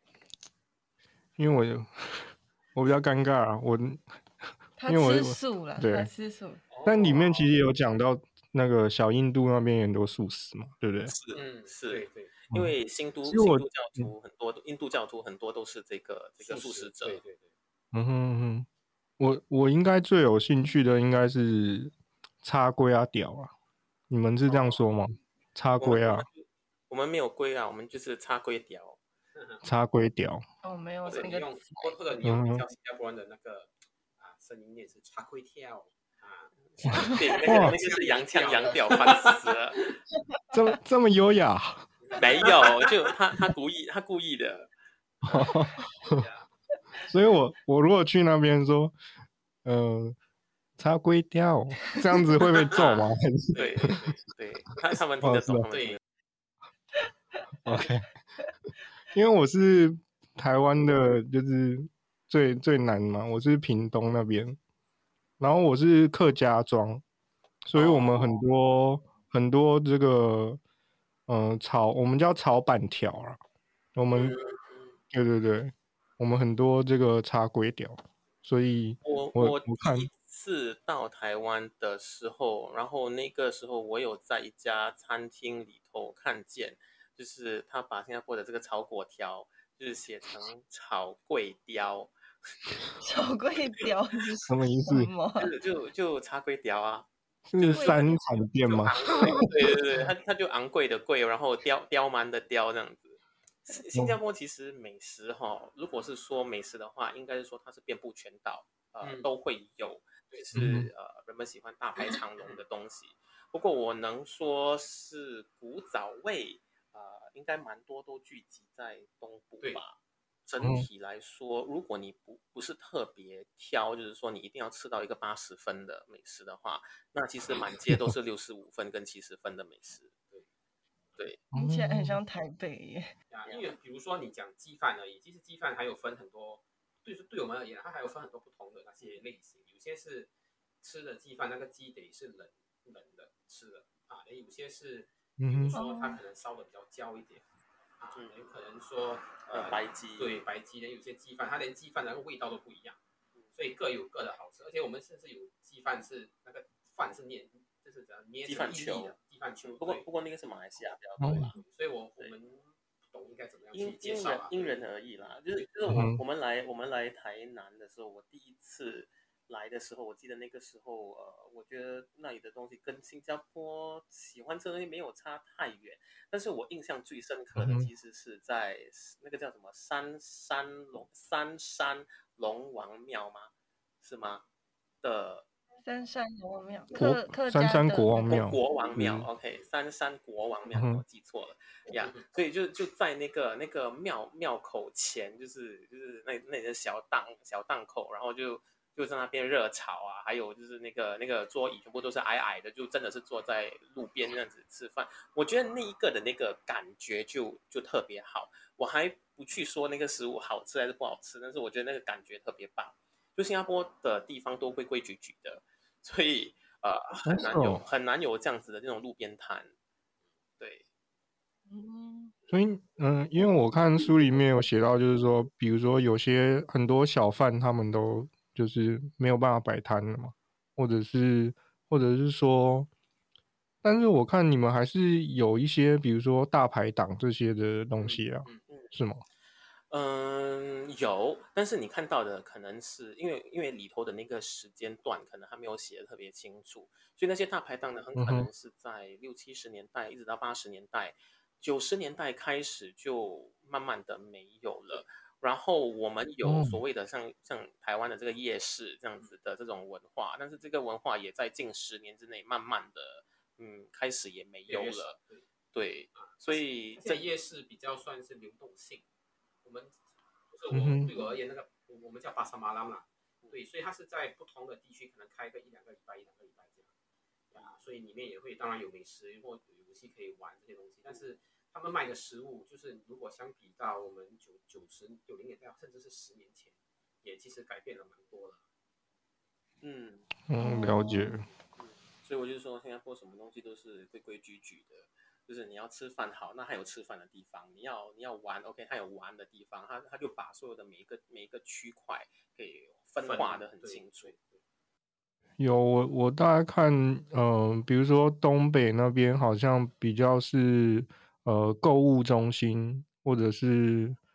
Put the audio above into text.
因为我有我比较尴尬 啊，我他因为我吃素了，对他吃素。哦但里面其实也哦有讲到那个小印度那边也很多素食嘛，对不对？是嗯，是对对，因为新都其新实我嗯都教徒很多，印度教徒很多都是这个这个素食者。对对对，嗯哼嗯哼，我我应该最有兴趣的应该是叉龟啊屌啊，你们是这样说吗？叉哦我们龟啊，，我们没有龟啊，我们就是插龟屌。叉龟屌，哦，没有或者那你个用 字，或或者你用嗯比较新加坡人的那个啊声音念是茶龟跳啊，对，那个哇那个是洋腔洋调，烦死了。这么这么优雅，没有，就他他故意他故意的。所以我我如果去那边说，呃，叉龟屌，这样子会被揍吗还是对对对，对他他们听得懂，哦是他啊们听得懂。 ？OK，因为我是台湾的，就是最最南嘛，我是屏东那边，然后我是客家庄，所以我们哦很多、很多这个，嗯、草我们叫草板条啊，我们、嗯对对对，我们很多这个茶龟条，所以我我我我看第一次到台湾的时候，然后那个时候我有在一家餐厅里头看见，就是他把新加坡的这个炒粿条，就是写成炒粿雕，小 贵雕是什么意什思？么？就是就就茶粿条啊。是三产店吗？对对对，它它就昂贵的贵，然后刁刁蛮的刁这样子。新新加坡其实美食哈、如果是说美食的话，应该是说它是遍布全岛，呃，嗯都会有，就是嗯呃，人们喜欢大排长龙的东西。不过我能说是古早味，呃，应该蛮多都聚集在东部对吧。嗯整体来说，如果你不不是特别挑，就是说你一定要吃到一个八十分的美食的话，那其实满街都是六十五分跟七十分的美食。听起来嗯很像台北耶。 啊，因为比如说你讲鸡饭而已，其实鸡饭还有分很多，对对我们而言，它还有分很多不同的那些类型，有些是吃的鸡饭，那个鸡得是冷冷的吃的啊，也有些是，比如嗯哼，说它可能烧的比较焦一点啊，嗯也可能说呃，呃白鸡，对白鸡的有些鸡饭，它连鸡饭那个味道都不一样，嗯所以各有各的好吃。而且我们甚至有鸡饭是那个饭是捏，就是怎样捏鸡成饭一粒球的鸡饭球。不过对不过那个是马来西亚比较哦多对啦，所以我我对们不懂应该怎么样去因介因绍人啊。因对人而异啦。就是就是我、嗯我们来我们来台南的时候，我第一次来的时候，我记得那个时候呃，我觉得那里的东西跟新加坡喜欢吃的东西没有差太远。但是我印象最深刻的嗯哼其实是在那个叫什么三山龙三山龙王庙吗？是吗？的三山龙王庙，国客客三家山的国王国庙，国王庙、嗯 o k 三山国王庙，嗯哼我记错了呀。所以就就在那个那个庙庙口前，就是就是那那些小档小档口，然后就就在那边热炒啊，还有就是那个那个桌椅全部都是矮矮的，就真的是坐在路边这样子吃饭。我觉得那一个的那个感觉就就特别好。我还不去说那个食物好吃还是不好吃，但是我觉得那个感觉特别棒。就新加坡的地方都规规矩矩的，所以呃很难有哦很难有这样子的这种路边摊。对，嗯，所以，嗯，因为我看书里面有写到，就是说，比如说有些很多小贩他们都就是没有办法摆摊了嘛，或者是，或者是说，但是我看你们还是有一些，比如说大排档这些的东西啊，嗯是吗？嗯，有，但是你看到的可能是因为因为里头的那个时间段可能还没有写的特别清楚，所以那些大排档呢，很可嗯能是在六七十年代一直到八十年代、九十年代开始就慢慢的没有了。然后我们有嗯所谓的像像台湾的这个夜市这样子的这种文化，但是这个文化也在近十年之内慢慢的，嗯，开始也没有越了。。对对，所以而这且夜市比较算是流动性，我们就是嗯我哼对我而言，那个我我们叫巴沙马拉嘛，对，所以它是在不同的地区可能开个一两个礼拜、一两个礼拜这样，啊，所以里面也会当然有美食或有游戏可以玩这些东西，但是他们卖的食物就是如果相比到我们九九十九零年代甚至是十年前，也其实改变了蛮多的。嗯。嗯，了解。所以我就说，新加坡什么东西都是规规矩矩的，就是你要吃饭好，那还有吃饭的地方；你要你要玩，OK，它有玩的地方，它它就把所有的每一个每一个区块给分分化的很对清楚。有我我大概看，嗯、比如说东北那边好像比较是呃购物中心，或者是